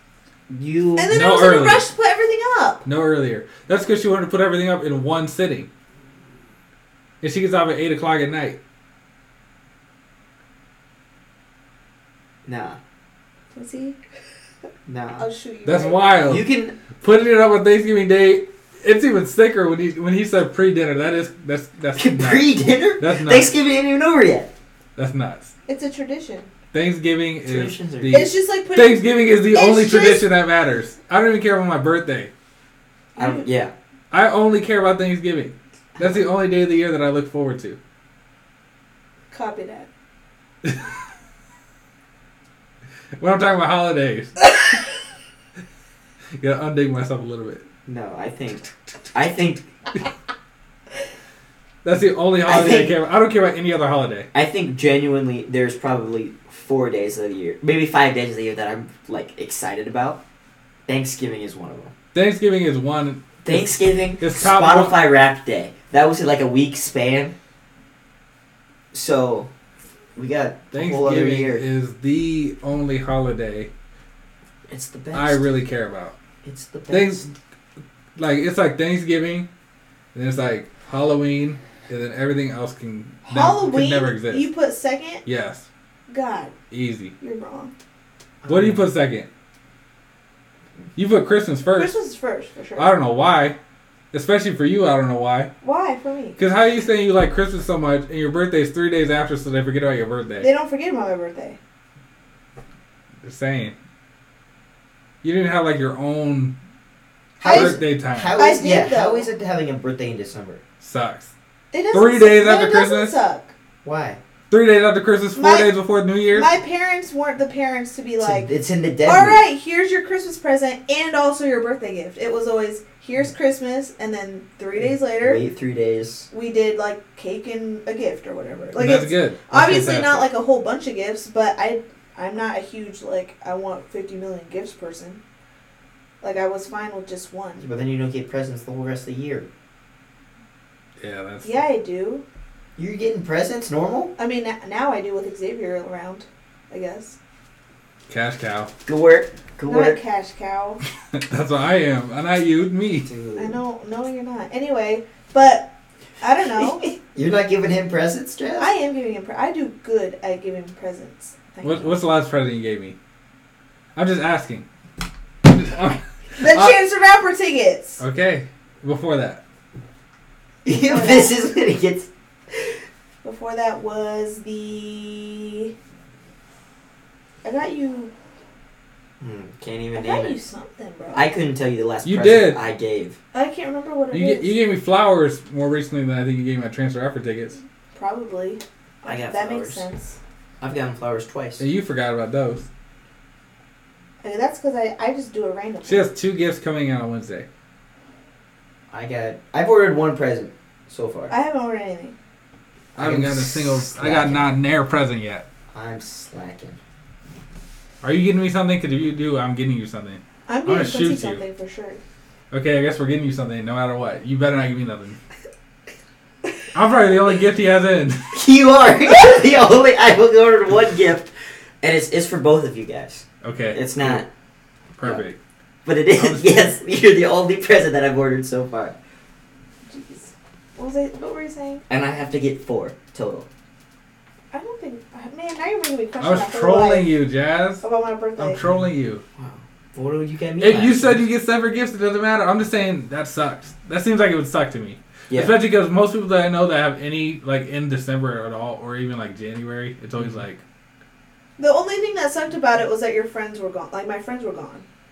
You And then No I was in a early. rush to put everything up. No earlier. That's because she wanted to put everything up in one sitting. And she gets off at 8 o'clock at night. nah See, nah. I'll shoot you. That's right. wild. You can Putting it up on Thanksgiving Day, it's even sicker when he when he said pre dinner. That is that's that's nuts. pre dinner. That's nuts. Thanksgiving ain't even over yet. That's nuts. It's a tradition. Thanksgiving is Traditions are- the It's just like putting. Thanksgiving is the It's only just- tradition that matters. I don't even care about my birthday. I don't, yeah, I only care about Thanksgiving. That's the only day of the year that I look forward to. Copy that. When I'm talking about holidays, gotta undig myself a little bit. no. I think, I think, That's the only I holiday I, think- care about. I don't care about any other holiday. I think genuinely, there's probably four days of the year, maybe five days of the year that I'm like excited about. Thanksgiving is one of them. Thanksgiving is one. Thanksgiving, It's top one- Spotify Rap Day. That was like a week span. So, we got a whole other Thanksgiving year. is the only holiday It's the best. I really care about. It's the best. Thanks- Like it's like Thanksgiving, and it's like Halloween, and then everything else can, ne- can Halloween. never exist. You put second. yes, God, easy. you're wrong. What do you put second? You put Christmas first. Christmas is first for sure. I don't know why, especially for you. I don't know why. Why for me? Because how are you saying you like Christmas so much and your birthday's three days after, so they forget about your They birthday? don't forget about my birthday. Just saying. You didn't have like your own How is- birthday time. How I is did, yeah? How though. is it having a birthday in December? Sucks. It doesn't Three suck. days No, after it doesn't Christmas? Suck. Why? Three days after Christmas, four My- days before New Year's. My parents weren't the parents to be It's, like, in, it's in the dead. all week. right, here's your Christmas present and also your birthday gift. It was always, here's Christmas, and then three days later, Mm. Wait three days. we did like cake and a gift or whatever. Like, That's it's good. That's obviously fantastic. not like a whole bunch of gifts, but I, I'm not a huge, like, I want 50 million gifts person. Like, I was fine with just one. But then you don't get presents the whole rest of the year. Yeah, that's. Yeah, I do. You're getting presents normal. I mean, n- now I do with Xavier around, I guess. Cash cow. Good work. Good Not a cash cow. that's what I am. And I, you, me. I know, no, you're not. Anyway, but I don't know. You're not giving him presents, Jess. I am giving him. Pre- I do good at giving presents. Thank What, you. what's the last present you gave me? I'm just asking. I'm just- I'm- The Uh, Chance the Rapper tickets. okay. Before that, this is when it gets. Before that was the. I got you. Hmm, can't I even got name you it. something, bro. I couldn't tell you the last You did. present I gave. I can't remember what it you, is. g- you gave me flowers more recently than I think you gave me my transfer offer tickets. Probably. I got that flowers. makes sense. I've gotten flowers twice. And you forgot about those. Okay, that's because I, I just do a random. She has two gifts coming out on Wednesday. I got. I've ordered one present so far. I haven't ordered anything. I haven't I'm gotten a single. I got slacking. not nair present yet. I'm slacking. Are you getting me something? Because if you do, I'm getting you something. I'm gonna getting Quincy shoot you. something for sure. okay, I guess we're getting you something no matter what. You better not give me nothing. I'm probably the only gift he has in. You are the only. I only ordered one gift, and it's it's for both of you guys. Okay, It's not, perfect. but it I was- is. Yes, you're the only present that I've ordered so far, Jeez. What was I? What were you saying? and I have to get four total. I don't think. Man, now you're making me question I was my whole trolling life you, Jazz. about my birthday. I'm trolling you. What do you get me? If you said you get separate gifts, it doesn't matter. I'm just saying that sucks. That seems like it would suck to me. Yeah. Especially because most people that I know that have any like in December at all, or even like January, it's Mm-hmm. always like The only thing that sucked about it was that your friends were gone. Like my friends were gone